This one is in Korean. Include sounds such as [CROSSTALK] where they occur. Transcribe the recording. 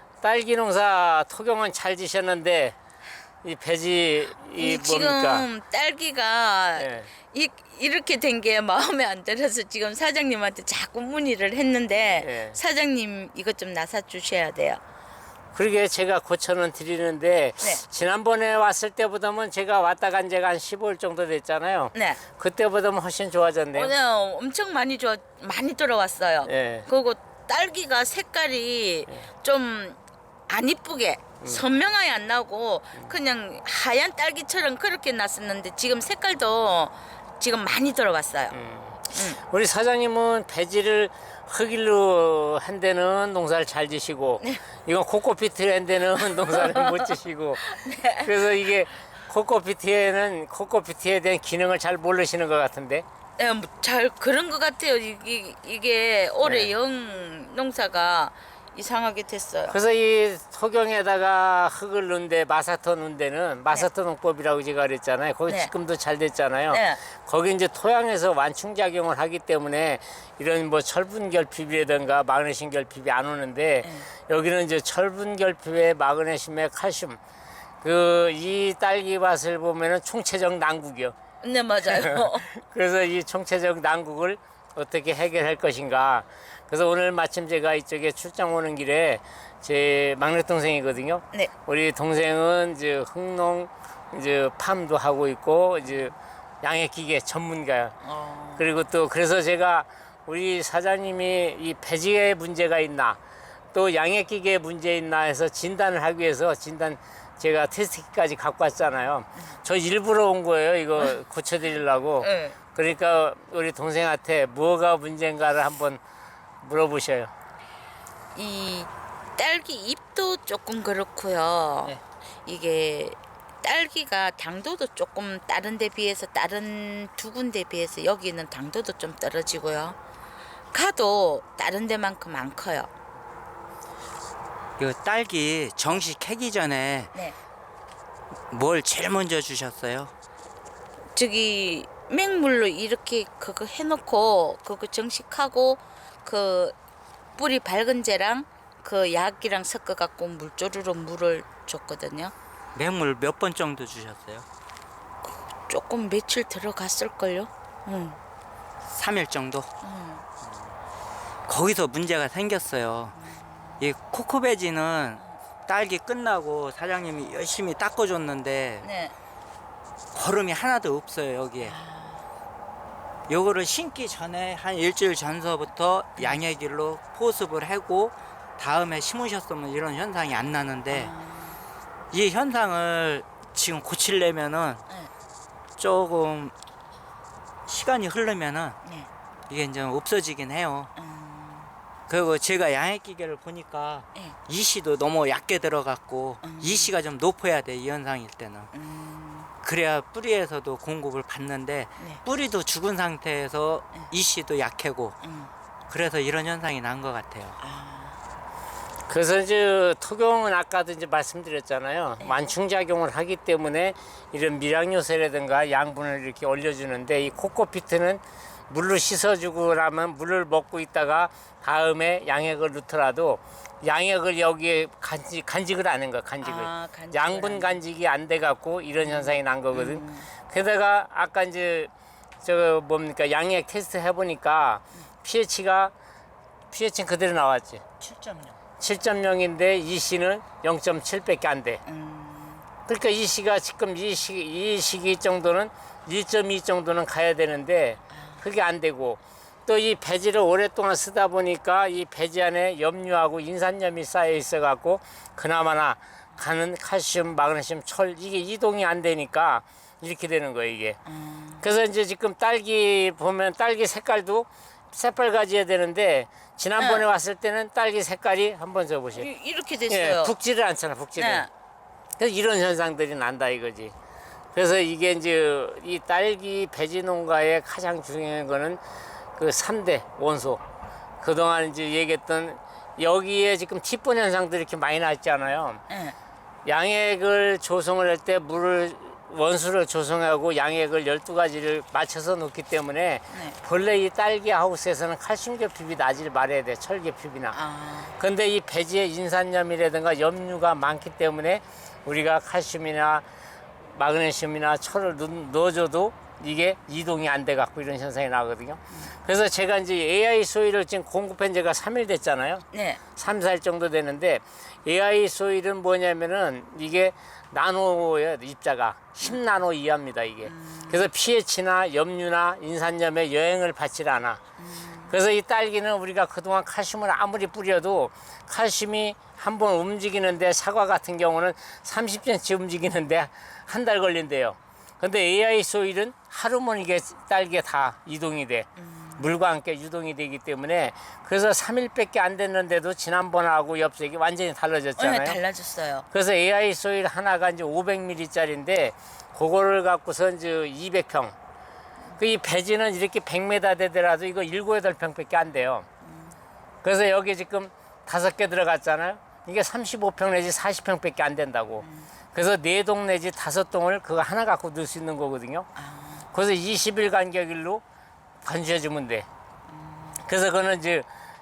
딸기 농사 토경은 잘 지셨는데 이 배지 이이 뭡니까? 지금 딸기가 예. 이, 이렇게 된 게 마음에 안 들어서 지금 사장님한테 자꾸 문의를 했는데 예. 사장님 이것 좀 나사 주셔야 돼요. 그러게 제가 고쳐는 드리는데 네. 지난번에 왔을 때보다는 제가 왔다 간 지가 한 15일 정도 됐잖아요. 네. 그때보다는 훨씬 좋아졌네요. 오늘 엄청 많이 좋아 많이 들어왔어요. 예. 그리고 딸기가 색깔이 좀 안 이쁘게 음. 선명하게 안 나고 그냥 하얀 딸기처럼 그렇게 났었는데 지금 색깔도 지금 많이 들어왔어요. 음. 우리 사장님은 배지를 흙일로 한 데는 농사를 잘 지시고 이건 코코피트를 한 데는 [LAUGHS] 농사를 못 지시고. 그래서 이게 코코피트에는 코코피트에 대한 기능을 잘 모르시는 것 같은데? 예, 뭐잘 그런 것 같아요. 이게, 이게 올해 네. 영 농사가 이상하게 됐어요. 그래서 이 토경에다가 흙을 넣은 데 마사토 넣은 데는 마사토 농법이라고 제가 그랬잖아요 거기 네. 지금도 잘 됐잖아요 네. 거기 이제 토양에서 완충작용을 하기 때문에 이런 뭐 철분 결핍이라든가 마그네슘 결핍이 안 오는데 네. 여기는 이제 철분 결핍에 마그네슘에 칼슘 그 이 딸기밭을 보면은 총체적 난국이요 네, 맞아요. [LAUGHS] 그래서 이 총체적 난국을 어떻게 해결할 것인가. 그래서 오늘 마침 제가 이쪽에 출장 오는 길에 제 막내 동생이거든요. 네. 우리 동생은 이제 흥농 이제 팜도 하고 있고 이제 양액기계 전문가야. 어, 그리고 또 그래서 제가 우리 사장님이 이 배지에 문제가 있나 또 양액기계에 문제 있나 해서 진단을 하기 위해서 진단 제가 테스트기까지 갖고 왔잖아요. 저 일부러 온 거예요. 이거 고쳐드리려고. [LAUGHS] 네. 그러니까 우리 동생한테 뭐가 문제인가를 한번 물어보셔요. 이 딸기 잎도 조금 그렇고요. 네. 이게 딸기가 당도도 조금 다른 데 비해서 다른 두 군데 비해서 여기는 당도도 좀 떨어지고요. 가도 다른 데만큼 안 커요. 그 딸기 정식 캐기 전에 네. 뭘 제일 먼저 주셨어요? 저기 맹물로 이렇게 그거 해놓고 그거 정식하고 그 뿌리 밝은 재랑 그 약이랑 섞어 갖고 물조르로 물을 줬거든요. 맹물 몇 번 정도 주셨어요? 조금 며칠 들어갔을 걸요. 응. 3일 정도? 응. 거기서 문제가 생겼어요. 이 코코베지는 딸기 끝나고 사장님이 열심히 닦아줬는데 네. 거름이 하나도 없어요 여기에. 요거를 심기 전에 한 일주일 전서부터 양해길로 포습을 하고 다음에 심으셨으면 이런 현상이 안 나는데 이 현상을 지금 고치려면은 네. 조금 시간이 흐르면은 네. 이게 이제 없어지긴 해요. 음, 그리고 제가 양액기계를 보니까 네. 이시도 너무 얕게 들어갔고 음. 이시가 좀 높아야 돼 이 현상일 때는 음, 그래야 뿌리에서도 공급을 받는데 네. 뿌리도 죽은 상태에서 네. 이시도 약하고 음. 그래서 이런 현상이 난 것 같아요. 그래서 이제 토경은 아까도 이제 말씀드렸잖아요. 완충작용을 하기 때문에 이런 미량요소라든가 양분을 이렇게 올려주는데 이 코코피트는 물로 씻어주고 나면 물을 먹고 있다가 다음에 양액을 넣더라도 양액을 여기에 간직, 간직을 안 한 거야, 간직을. 아, 간직을 양분 안 간직이 안 돼 갖고 이런 현상이 난 거거든. 게다가 아까 이제 저 뭡니까 양액 테스트 해보니까 pH가 pH는 그대로 나왔지. 7.0. 7.0인데 이 시는 0.7밖에 안 돼. 음, 그러니까 이 시가 지금 이 시, 이 시기 정도는 1.2 정도는 가야 되는데 그게 안 되고 또 이 배지를 오랫동안 쓰다 보니까 이 배지 안에 염류하고 인산염이 쌓여 있어 갖고 그나마나 가는 칼슘, 마그네슘, 철 이게 이동이 안 되니까 이렇게 되는 거예요 이게. 그래서 이제 지금 딸기 보면 딸기 색깔도 새빨가지야 되는데 지난번에 네. 왔을 때는 딸기 색깔이 한번 줘 보세요. 이- 이렇게 예, 됐어요. 붓지를 않잖아, 붓지를. 네. 그래서 이런 현상들이 난다 이거지. 그래서 이게 이제 이 딸기 배지 농가의 가장 중요한 거는 그 3대 원소. 그동안 이제 얘기했던 여기에 지금 티분 현상들이 이렇게 많이 났잖아요. 네. 양액을 조성을 할 때 물을 원수를 조성하고 양액을 12가지를 맞춰서 놓기 때문에 네. 본래 이 딸기 하우스에서는 칼슘 결핍이 나질 말아야 돼. 철 결핍이나. 아, 근데 이 배지에 인산염이라든가 염류가 많기 때문에 우리가 칼슘이나 마그네슘이나 철을 넣- 넣어줘도 이게 이동이 안 돼 갖고 이런 현상이 나거든요. 그래서 제가 이제 AI 소일을 지금 공급한 지가 3일 됐잖아요. 네. 3, 4일 정도 되는데 AI 소일은 뭐냐면은 이게 나노예요 입자가 10나노 이하입니다 이게 그래서 pH나 염류나 인산염에 여행을 받질 않아 그래서 이 딸기는 우리가 그동안 칼슘을 아무리 뿌려도 칼슘이 한 번 움직이는데 사과 같은 경우는 30cm 움직이는데 한 달 걸린대요 근데 AI 소일은 하루면 이게 딸기에 다 이동이 돼 물과 함께 유동이 되기 때문에 그래서 3일밖에 안 됐는데도 지난번하고 엽색이 완전히 달라졌잖아요. 네, 달라졌어요. 그래서 AI 소일 하나가 이제 500ml짜리인데 그거를 갖고서 이제 200평. 그 이 배지는 이렇게 100m 되더라도 이거 7, 8평밖에 안 돼요. 그래서 여기 지금 다섯 개 들어갔잖아요. 이게 35평 내지 40평밖에 안 된다고. 그래서 네 동 내지 다섯 동을 그거 하나 갖고 넣을 수 있는 거거든요. 그래서 20일 간격일로 관주해 주면 돼. 그래서 그거는 이제